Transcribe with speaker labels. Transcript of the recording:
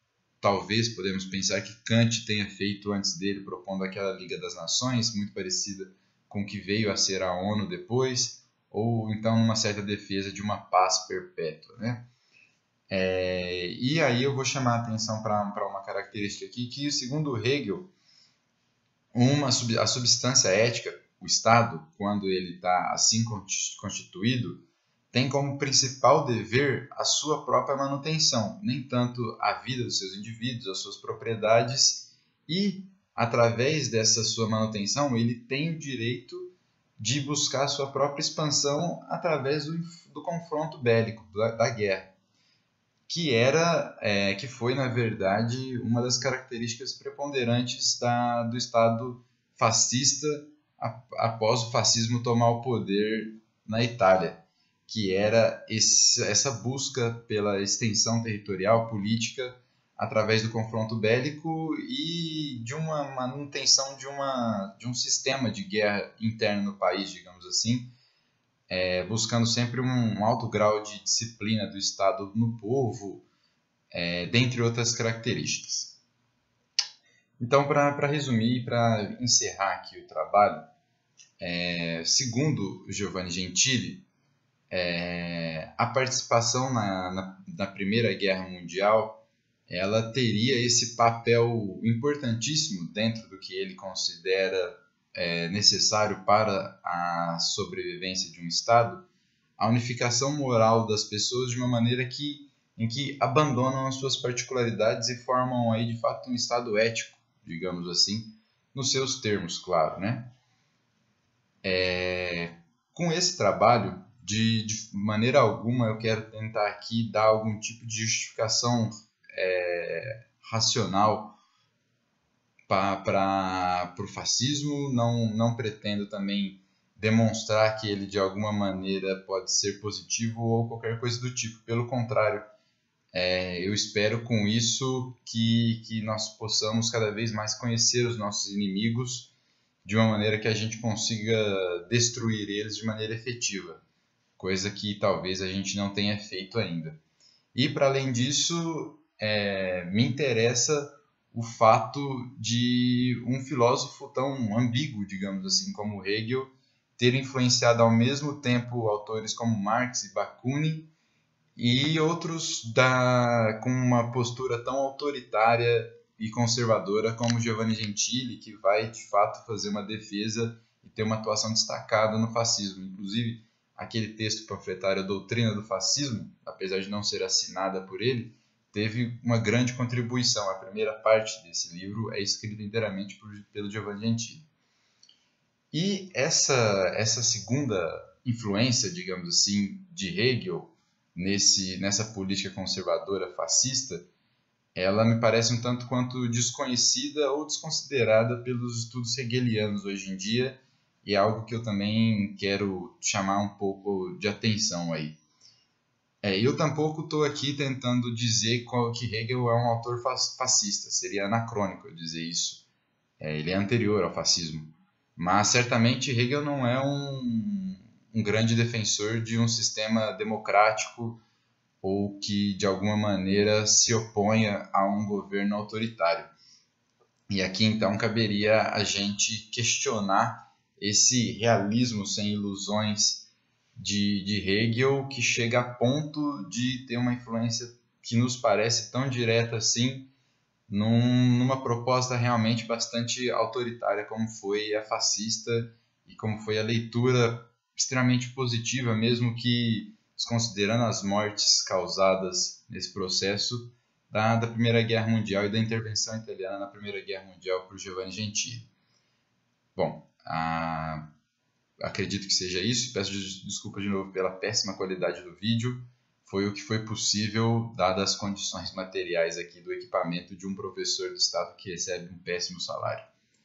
Speaker 1: talvez podemos pensar que Kant tenha feito antes dele, propondo aquela Liga das Nações, muito parecida com o que veio a ser a ONU depois, ou então uma certa defesa de uma paz perpétua, né? É, e aí eu vou chamar a atenção para uma característica aqui que, segundo Hegel, uma, a substância ética, o Estado, quando ele está assim constituído, tem como principal dever a sua própria manutenção, nem tanto a vida dos seus indivíduos, as suas propriedades, e através dessa sua manutenção ele tem o direito de buscar a sua própria expansão através do, do confronto bélico, da, da guerra que era, é, que foi na verdade uma das características preponderantes da, do Estado fascista após o fascismo tomar o poder na Itália, que era esse, essa busca pela extensão territorial política através do confronto bélico e de uma manutenção de, uma, de um sistema de guerra interno no país, digamos assim, é, buscando sempre um alto grau de disciplina do Estado no povo, é, dentre outras características. Então, para resumir para encerrar aqui o trabalho, é, segundo Giovanni Gentili, é, a participação na, na, na, Primeira Guerra Mundial ela teria esse papel importantíssimo dentro do que ele considera é, necessário para a sobrevivência de um Estado, a unificação moral das pessoas de uma maneira que, em que abandonam as suas particularidades e formam aí de fato um Estado ético, digamos assim, nos seus termos, claro, né? É, com esse trabalho, de, de, maneira alguma eu quero tentar aqui dar algum tipo de justificação é, racional para o fascismo, não, não pretendo também demonstrar que ele de alguma maneira pode ser positivo ou qualquer coisa do tipo. Pelo contrário, é, eu espero com isso que, que nós possamos cada vez mais conhecer os nossos inimigos de uma maneira que a gente consiga destruir eles de maneira efetiva, coisa que talvez a gente não tenha feito ainda. E para além disso, é, me interessa o fato de um filósofo tão ambíguo, digamos assim, como Hegel, ter influenciado ao mesmo tempo autores como Marx e Bakunin e outros da, com uma postura tão autoritária e conservadora como Giovanni Gentili, que vai de fato fazer uma defesa e ter uma atuação destacada no fascismo. Inclusive, aquele texto panfletário Doutrina do Fascismo, apesar de não ser assinada por ele, teve uma grande contribuição. A primeira parte desse livro é escrita inteiramente por, pelo Giovanni Gentili. E essa, essa segunda influência, digamos assim, de Hegel nesse, nessa política conservadora fascista, ela me parece um tanto quanto desconhecida ou desconsiderada pelos estudos hegelianos hoje em dia, e é algo que eu também quero chamar um pouco de atenção aí. É, eu tampouco estou aqui tentando dizer que Hegel é um autor fascista, seria anacrônico eu dizer isso. É, ele é anterior ao fascismo. Mas certamente Hegel não é um, um grande defensor de um sistema democrático ou que de alguma maneira se oponha a um governo autoritário. E aqui então caberia a gente questionar esse realismo sem ilusões de, de Hegel que chega a ponto de ter uma influência que nos parece tão direta assim num, numa proposta realmente bastante autoritária como foi a fascista e como foi a leitura extremamente positiva, mesmo que desconsiderando as mortes causadas nesse processo da, da Primeira Guerra Mundial e da intervenção italiana na Primeira Guerra Mundial por Giovanni Gentili. Bom, a acredito que seja isso. Peço desculpa de novo pela péssima qualidade do vídeo. Foi o que foi possível, dadas as condições materiais aqui do equipamento de um professor do estado que recebe um péssimo salário.